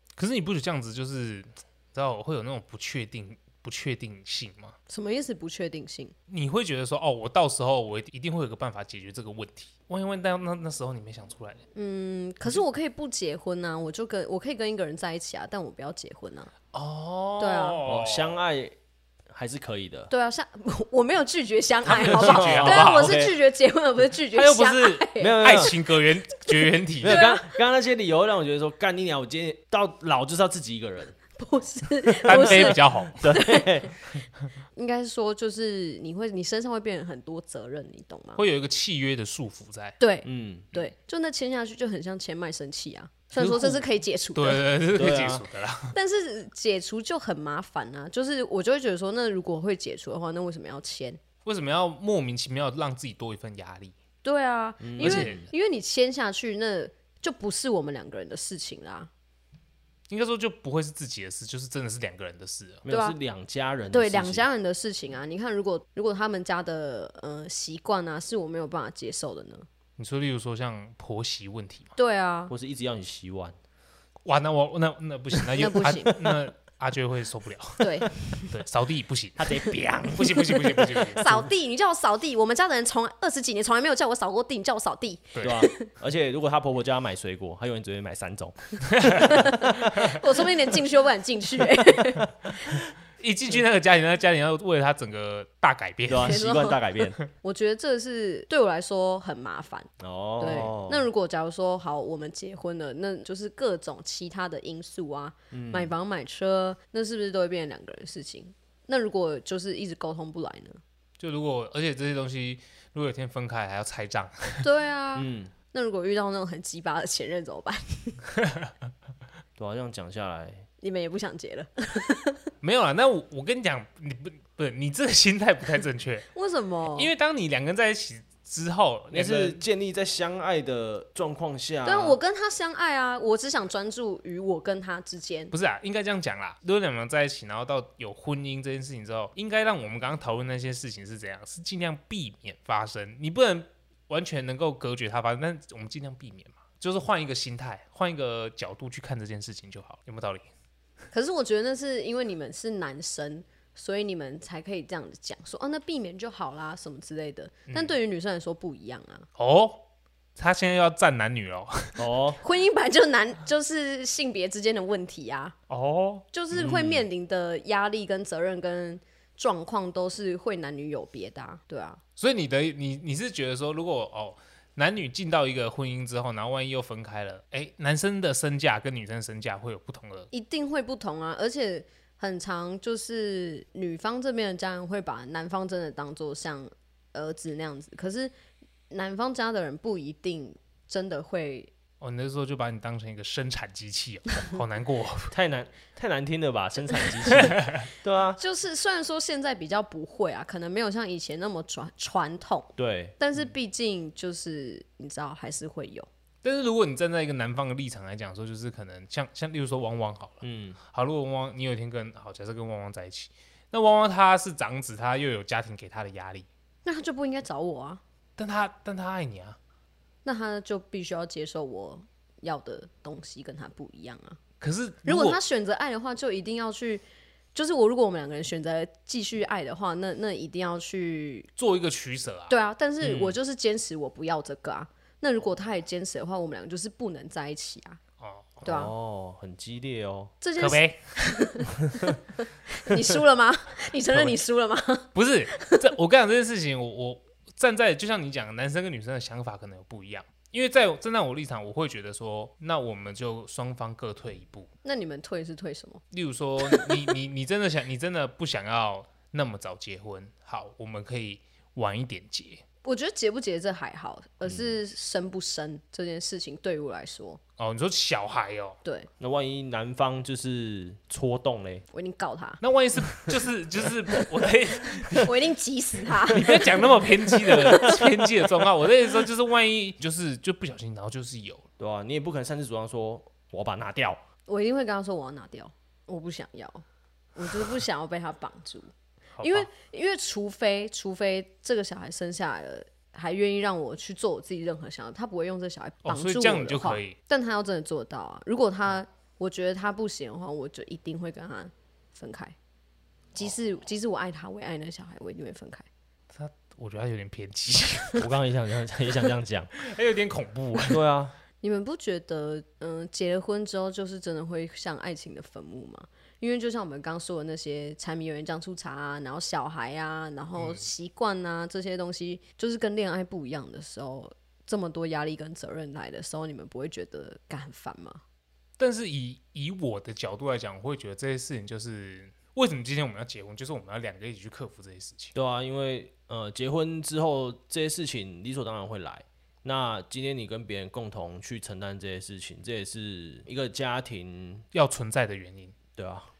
可是你不许这样子，就是你知道会有那种不确定不确定性吗？什么意思？不确定性？你会觉得说，哦，我到时候我一定会有个办法解决这个问题。万一问到那那时候你没想出来，嗯，可是我可以不结婚啊，我就跟我可以跟一个人在一起啊，但我不要结婚啊。哦，对啊哦，相爱还是可以的。对啊，像我没有拒绝相爱，好不拒好？绝好不对啊，好我是 OK 拒绝结婚，而不是拒绝他又不相爱。 是没有没 爱有情隔源绝缘体没，有，刚刚刚那些理由让我觉得说，干你娘！我今天到老就是要自己一个人，不是单不飞比是，较好。应该是说就是你会你身上会变得很多责任，你懂吗？会有一个契约的束缚在。对嗯，对，就那签下去就很像签卖身契啊。虽然说这是可以解除的，对对对，是可以对解啊除的啦。但是解除就很麻烦啊。就是我就会觉得说，那如果会解除的话，那为什么要签？为什么要莫名其妙让自己多一份压力？对啊，因嗯而为且因为你签下去，那就不是我们两个人的事情啦。应该说就不会是自己的事，就是真的是两个人的事了。没有、对啊是两家人的对嗯事情两家人的事情啊，你看，如果如果他们家的呃习惯啊，是我没有办法接受的呢？你说，例如说像婆媳问题嘛，对啊，或是一直要你洗碗，哇，那我那那不行，那又那不阿行那阿娟会受不了。对，对，扫地不行，他得 biang， 不行不行不行不行，不行扫地，你叫我扫地，我们家的人从二十几年从来没有叫我扫过地，你叫我扫地，对吧、 而且如果她婆婆叫她买水果，她永远只会买三 种，我说不定连进去都不敢进去、欸。一进去那个家庭，那个家庭要为了他整个大改变对。啊吧、没错习惯大改变。我觉得这是对我来说很麻烦。对，哦，那如果假如说好，我们结婚了，那就是各种其他的因素啊，买房买车，那是不是都会变成两个人的事情？那如果就是一直沟通不来呢？就如果而且这些东西，如果有一天分开还要拆账，对啊，嗯，那如果遇到那种很鸡巴的前任怎么办？ 对啊，这样讲下来，你们也不想结了，没有啦。那我我跟你讲，你不不，你这个心态不太正确，为什么？因为为当你两个人在一起之后，那两个人是建立在相爱的状况下。对啊，我跟他相爱啊，我只想专注于我跟他之间。不是啊，应该这样讲啦。如果两个人在一起，然后到有婚姻这件事情之后，应该让我们刚刚讨论那些事情是怎样，是尽量避免发生。你不能完全能够隔绝它发生，但我们尽量避免嘛，就是换一个心态，换一个角度去看这件事情就好，有没有道理？可是我觉得那是因为你们是男生，所以你们才可以这样子讲说，哦、那避免就好啦，什么之类的。但对于女生来说不一样啊，哦，他现在又要站男女喽？哦，婚姻本来 就难，就是性别之间的问题啊，哦，就是会面临的压力跟责任跟状况都是会男女有别的、啊，对啊。所以你的你你是觉得说，如果哦男女进到一个婚姻之后，然后万一又分开了，哎，男生的身价跟女生身价会有不同的一定会不同啊，而且很常就是女方这边的家人会把男方真的当做像儿子那样子，可是男方家的人不一定真的会。哦，你那时候就把你当成一个生产机 器哦，好难过哦、 太难太难听了吧，生产 机器。对啊，就是虽然说现在比较不会啊，可能没有像以前那么传传统，对，但嗯是毕竟就是你知道还是会有。但是如果你站在一个男方的立场来讲说，就是可能像像例如说汪汪好了，嗯，好，如果汪汪你有一天跟好，假设跟汪汪在一起，那汪汪他是长子，他又有家庭给他的压力，那他就不应该找我啊，但他但他爱你啊，那他就必须要接受我要的东西跟他不一样啊。可是如如果他选择爱的话，就一定要去，就是我如果我们两个人选择继续爱的话，那那一定要去，做一个取舍啊，对啊。但是我就是坚持我不要这个啊。那如果他也坚持的话，我们两个就是不能在一起啊，哦，对啊。哦，很激烈哦。这件可事悲，你输了吗？ 你承认你输了吗？不是这我跟你讲这件事情，我我站在就像你讲，男生跟女生的想法可能有不一样，因为在站在我立场，我会觉得说，那我们就双方各退一步，那你们退是退什么？例如说，你 你你真的想，你真的不想要那么早结婚，好，我们可以晚一点结。我觉得结不结这还好，嗯而是生不生这件事情对我来说，哦，你说小孩哦，，对那万一男方就是戳动嘞，我一定告他 那万一是就是 就是我的意思，我一定急死他。 你不要讲那么偏激的偏激的状况。我的意思说就是万一就是就不小心，然后就是有哦对吧、你也不可能擅自主张说我要把它拿 掉，我一定会跟他说我要拿掉，我不想要，我就是不想要被他绑住，好吧因为因为除非除非这个小孩生下来了。还愿意让我去做我自己任何想要，他不会用这小孩哦，绑住所以这我的话。样你就可以。但他要真的做到啊，如果嗯他我觉得他不行的话，我就一定会跟他分开。即哦使即使我爱他，我也爱那个小孩，我一定会分开。我觉得他有点偏激， 我刚刚也想这样，也想这样讲，还有点恐怖。 对啊，你们不觉得，嗯、结了婚之后就是真的会像爱情的坟墓吗？因为就像我们刚刚说的那些柴米油盐酱醋茶啊，然后小孩啊，然嗯后习惯啊、这些东西，就是跟恋爱不一样的时候，这么多压力跟责任来的时候，你们不会觉得感很烦吗？但是以以我的角度来讲，我会觉得这些事情就是为什么今天我们要结婚，就是我们要两个一起去克服这些事情。对啊，因为呃，结婚之后这些事情理所当然会来。那今天你跟别人共同去承担这些事情，这也是一个家庭，要存在的原因，对啊，